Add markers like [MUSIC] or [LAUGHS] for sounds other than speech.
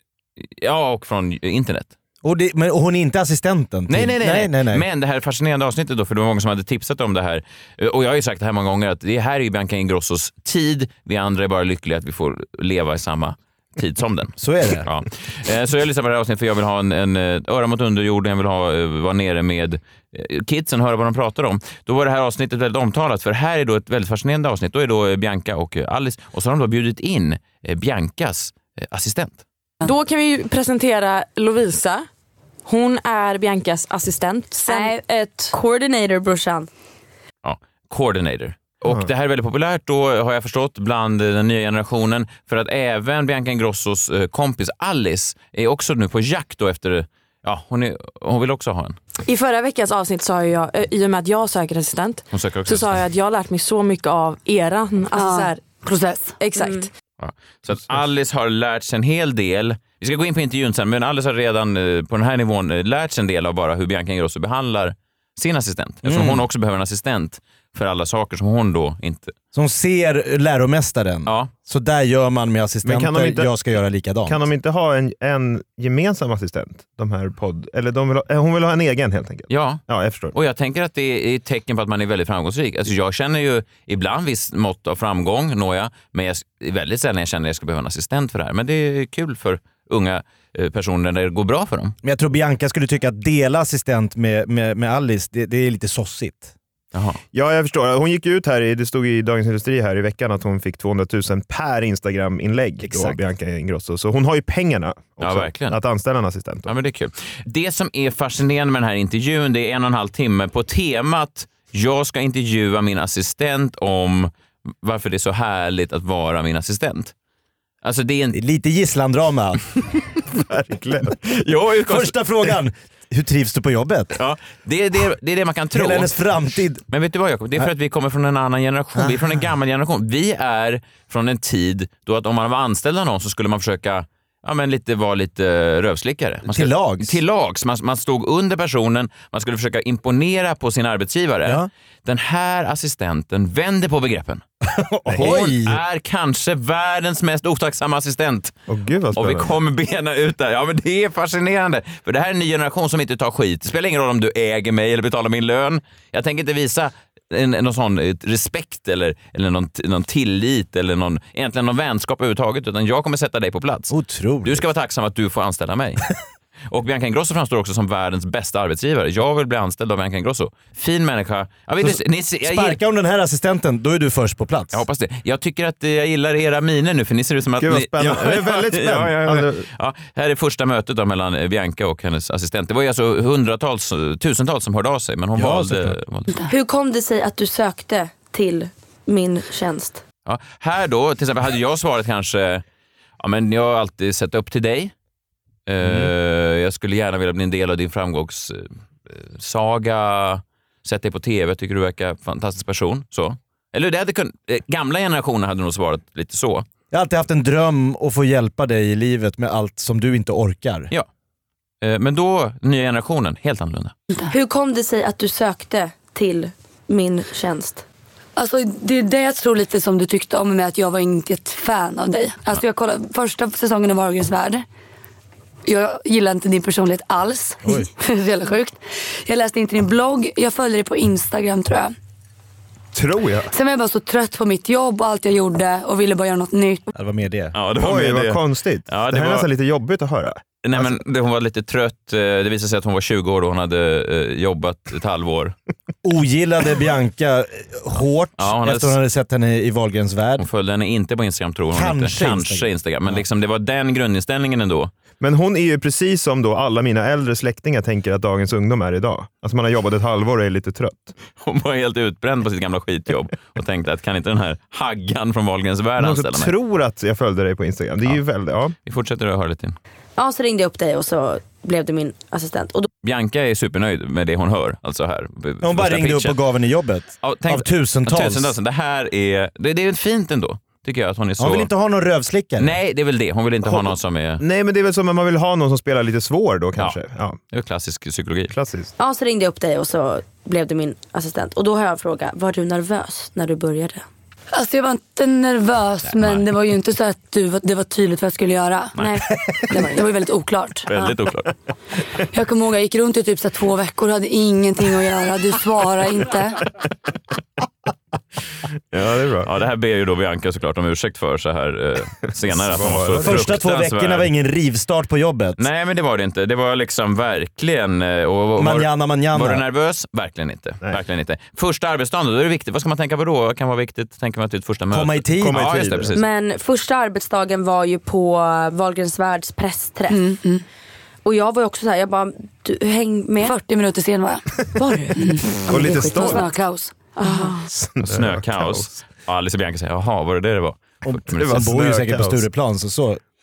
Ja, och från internet. Och det, men hon är inte assistenten? till- Nej nej nej, nej, nej. Men det här fascinerande avsnittet då, för det var många som hade tipsat om det här. Eh, Och jag har ju sagt det här många gånger att det här är ju Bianca Ingrossos tid. Vi andra är bara lyckliga att vi får leva i samma tid som den. Så är det. Ja. Eh, Så jag lyssnar på det här avsnittet för jag vill ha en, en eh, öra mot underjorden, jag vill ha, eh, vara nere med eh, kidsen, höra vad de pratar om. Då var det här avsnittet väldigt omtalat för här är då ett väldigt fascinerande avsnitt. Då är då eh, Bianca och eh, Alice och så har de då bjudit in eh, Biancas eh, assistent. Då kan vi ju presentera Lovisa. Hon är Biancas assistent. Sen ett... Coordinator brorsan. Ja, coordinator. Och Det här är väldigt populärt då, har jag förstått, bland eh, den nya generationen. För att även Bianca Ingrossos eh, kompis Alice är också nu på jakt då efter... Ja, hon, är, hon vill också ha en. I förra veckans avsnitt sa ju jag, eh, i och med att jag söker assistent, Hon söker också så sa jag att jag har lärt mig så mycket av eran alltså så här, process. Mm. Exakt. Ja. Så att Alice har lärt sig en hel del. Vi ska gå in på intervjun sen, men Alice har redan eh, på den här nivån eh, lärt sig en del av bara hur Bianca Ingrosso behandlar sin assistent. Eftersom Mm. hon också behöver en assistent för alla saker som hon då inte... Som ser läromästaren. Ja. Så där gör man med assistenter, Men kan de inte- jag ska göra likadant. Kan de inte ha en, en gemensam assistent? De här podd... Eller de vill ha, eh, hon vill ha en egen helt enkelt. Ja. Ja, jag förstår. Och jag tänker att det är ett tecken på att man är väldigt framgångsrik. Alltså jag känner ju ibland viss mått av framgång, nåja, men jag, det är väldigt sällan jag känner att jag ska behöva en assistent för det här. Men det är kul för unga eh, personer när det går bra för dem. Men jag tror Bianca skulle tycka att dela assistent med, med, med Alice, det, det är lite sossigt. Ja, jag förstår. Hon gick ut här, i, det stod i Dagens Industri här i veckan att hon fick 200 000 per Instagram-inlägg, då, Exakt. Bianca Ingrosso. Så hon har ju pengarna också, Ja, verkligen. att anställa en assistent. Ja, men det är kul. Det som är fascinerande med den här intervjun, det är en och en halv timme på temat jag ska intervjua min assistent om varför det är så härligt att vara min assistent. Alltså det är en... Det är [LAUGHS] lite gisslandrama. Verkligen. Jag är ju- Första frågan, hur trivs du på jobbet? Ja, det, är det, det är det man kan tro. Hela hennes framtid. Men vet du vad Jakob? Det är för att vi kommer från en annan generation. Vi är från en gammal generation. Vi är från en tid då att om man var anställd av någon så skulle man försöka Ja, men lite, vara lite eh, rövslickare. Man Till lags. Till lags. Man, man stod under personen, man skulle försöka imponera på sin arbetsgivare. Ja. Den här assistenten vänder på begreppen. [LAUGHS] Oj! Hon är kanske världens mest otacksamma assistent. Åh, gud vad Och vi spännande. kommer bena ut det här. Ja, men det är fascinerande. För det här är en ny generation som inte tar skit. Det spelar ingen roll om du äger mig eller betalar min lön. Jag tänker inte visa en, en, någon sån eh, respekt eller, eller någon, t- någon tillit eller någon, egentligen någon vänskap överhuvudtaget, utan jag kommer sätta dig på plats. Oh. Otroligt. Du ska vara tacksam att du får anställa [LAUGHS] mig. Och Bianca Ingrosso framstår också som världens bästa arbetsgivare. Jag vill bli anställd av Bianca Ingrosso. Fin människa. Jag, vill, Så ni, ser- jag, gill- Sparkar hon den här assistenten, då är du först på plats. jag hoppas det. Jag tycker att eh, jag gillar era miner nu för ni ser ut som att Gud, vad ni... spännande. Jag är väldigt [LAUGHS] spänd. Ja, ja, ja. Alltså- Ja, här är första mötet då mellan eh, Bianca och hennes assistent. Det var ju alltså hundratals, eh, tusentals som hörde av sig men hon valde... valde. Hur kom det sig att du sökte till min tjänst? Ja, här då, till exempel hade jag svarat kanske, ja men jag har alltid sett upp till dig. Eh, Jag skulle gärna vilja bli en del av din framgångssaga. Sett dig på TV, tycker du verkar en fantastisk person. Så. Eller det hade kun... eh, Gamla generationer hade nog svarat lite så. Jag har alltid haft en dröm att få hjälpa dig i livet med allt som du inte orkar. Ja. Eh, Men då, nya generationen, helt annorlunda. Hur kom det sig att du sökte till min tjänst? Alltså, det är det jag tror lite som du tyckte om mig med att jag var inte ett fan av dig. Alltså, jag kollade första säsongen av Wahlgrens värld. Jag gillar inte din personlighet alls. Oj. [LAUGHS] det är så jävla sjukt. Jag läste inte din blogg. Jag följer dig på Instagram tror jag. Tror jag. Sen var jag bara så trött på mitt jobb och allt jag gjorde och ville bara göra något nytt. Ja, Det var mer det. Ja, det Oj, vad konstigt. Ja, det det, här var- är nästan lite jobbigt att höra. Nej, men det- hon var lite trött. Eh, Det visade sig att hon var 20 år och hon hade eh, jobbat ett halvår. ogillade Bianca eh, hårt Ja, hon hade- efter hon hade sett henne i Wahlgrens värld. Hon följde henne inte på Instagram tror hon Kanske inte. Kanske Instagram. Instagram. Men liksom, det var den grundinställningen ändå. [LAUGHS] Men hon är ju precis som då alla mina äldre släktingar tänker att dagens ungdom är idag. Alltså man har jobbat ett halvår och är lite trött. Hon var helt utbränd på sitt gamla skitjobb och tänkte att kan inte den här haggan från Wahlgrens värld Någon anställa som mig? tror att jag följde dig på Instagram. Det är ju väldigt, ja. Vi fortsätter att höra lite. Ja, så ringde jag upp dig och så blev du min assistent. Och då, Bianca är supernöjd med det hon hör. Alltså här. Hon bara ringde upp och gav henne jobbet. av tusentals. tusentals. Det här är, det, det är fint ändå, tycker jag. Att hon är så... Hon vill inte ha någon rövslickare. Nej, det är väl det. Hon vill inte ha Hon- någon som är... Nej men det är väl som att man vill ha någon som spelar lite svår då kanske. Ja. Det är klassisk psykologi. Klassiskt. ja, så ringde jag upp dig och så blev du min assistent. Och då har jag en fråga. Var du nervös när du började? Alltså jag var inte nervös men det var ju inte så att du, var- det var tydligt vad jag skulle göra. Nej. Det, var, det var ju väldigt oklart. Väldigt oklart. Jag kommer ihåg jag gick runt i typ så här två veckor och hade ingenting att göra. Du svarade inte. Ja, det är bra. Ja, det här ber ju då Bianca såklart om ursäkt för så här [LAUGHS] eh, senare. att hon var så Första två fruktansvärd. veckorna var ingen rivstart på jobbet. Nej, men det var det inte. Det var liksom verkligen... eh, Och, och, Manjana, var, manjana. Var du nervös? Verkligen inte. Verkligen inte. Första arbetsdagen, då är det viktigt. Vad ska man tänka på då? Vad kan vara viktigt? Tänker man till ett första möte? Komma i tid. Komma i ja, tid. Just det, precis. Men första arbetsdagen var ju på Wahlgrens världs pressträff. Och jag var ju också så här, jag bara, du, häng med. 40 minuter sen var Mm, jag. Var du? Och lite Det var stolt. snökaos. [LAUGHS] Snökaos. Ja, Alice och Bianca säger, jaha, var det det det var? Det var Sen bor ju säkert på Stureplan så, så.